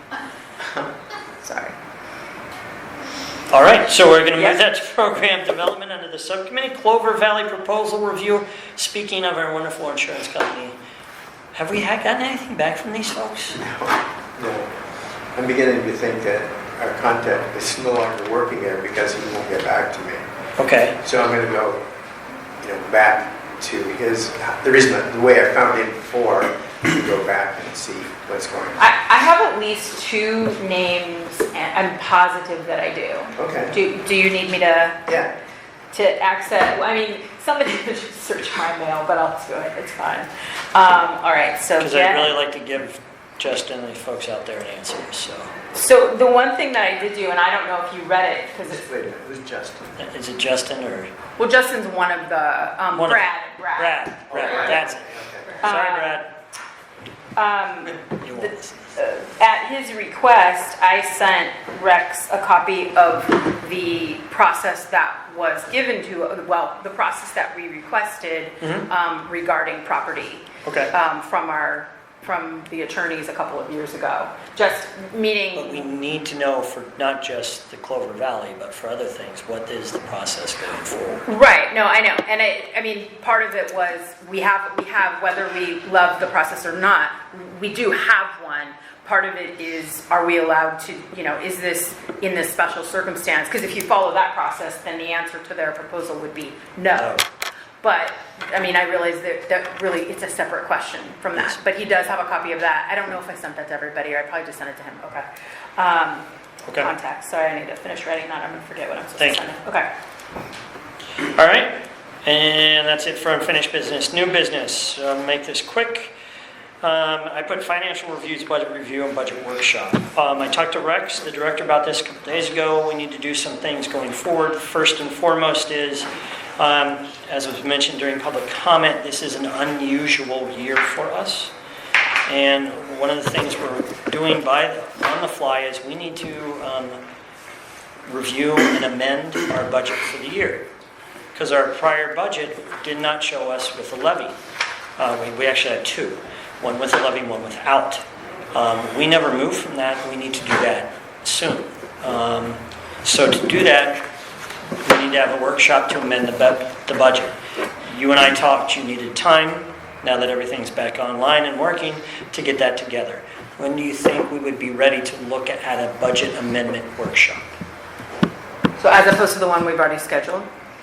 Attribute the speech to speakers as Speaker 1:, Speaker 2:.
Speaker 1: Sorry.
Speaker 2: All right, so we're going to
Speaker 1: Yes.
Speaker 2: move that to program development under the subcommittee. Clover Valley proposal review. Speaking of our wonderful insurance company, have we had gotten anything back from these folks?
Speaker 3: No. I'm beginning to think that our contact is no longer working there because he won't get back to me.
Speaker 2: Okay,
Speaker 3: So I'm gonna go, you know, back to his, the reason, the way I found him before, to go back and see what's going on.
Speaker 1: I, I have at least two names, and I'm positive that I do.
Speaker 3: Okay,
Speaker 1: Do, do you need me to,
Speaker 3: yeah.
Speaker 1: to access? I mean, somebody could just search my mail, but I'll just do it. It's fine. Um, all right, so.
Speaker 2: because I'd
Speaker 1: Jen-
Speaker 2: really like to give Justin and the folks out there an answer, so.
Speaker 1: So the one thing that I did do, and I don't know if you read it, because it's,
Speaker 3: Wait a minute, who's Justin?
Speaker 2: Is it Justin or?
Speaker 1: well, Justin's one of the, um,
Speaker 2: One of-
Speaker 1: Brad, Brad.
Speaker 2: Brad, Brad, that's it.
Speaker 3: Oh, Okay.
Speaker 2: Sorry,
Speaker 1: Uh,
Speaker 2: Brad,
Speaker 1: Um,
Speaker 2: you won't listen.
Speaker 1: uh, at his request, I sent Rex a copy of the process that was given to, well, the process that we requested
Speaker 2: Mhm.
Speaker 1: um, regarding property
Speaker 2: Okay.
Speaker 1: um, from our, from the attorneys a couple of years ago. Just
Speaker 2: But we
Speaker 1: meaning,
Speaker 2: need to know for not just the Clover Valley, but for other things, what is the process going forward?
Speaker 1: right, no, I know. And I, I mean, part of it was, we have, we have, whether we love the process or not, we do have one. Part of it is, are we allowed to, you know, is this in this special circumstance? Because if you follow that process, then the answer to their proposal would be no.
Speaker 2: No.
Speaker 1: But, I mean, I realize that, that really, it's a separate question from that, but he does have a copy of that. I don't know if I sent that to everybody, or I probably just sent it to him, okay. Um,
Speaker 2: Okay.
Speaker 1: Contacts, sorry, I need to finish writing that, I'm gonna forget what I'm supposed to
Speaker 2: Thank
Speaker 1: send him. Okay.
Speaker 2: All right, and that's it for unfinished business. New business, uh, make this quick. Um, I put financial reviews, budget review, and budget workshop. Um, I talked to Rex, the director, about this a couple days ago. We need to do some things going forward. First and foremost is, um, as was mentioned during public comment, this is an unusual year for us. And one of the things we're doing by, on the fly is we need to um, review and amend our budget for the year because our prior budget did not show us with a levy. Uh, we- We actually had two, one with a levy, one without. Um, We never moved from that, we need to do that soon. Um, So to do that, we need to have a workshop to amend the bu- the budget. You and I talked, you needed time, now that everything's back online and working, to get that together. When do you think we would be ready to look at a budget amendment workshop?
Speaker 1: So as opposed to the one we've already scheduled?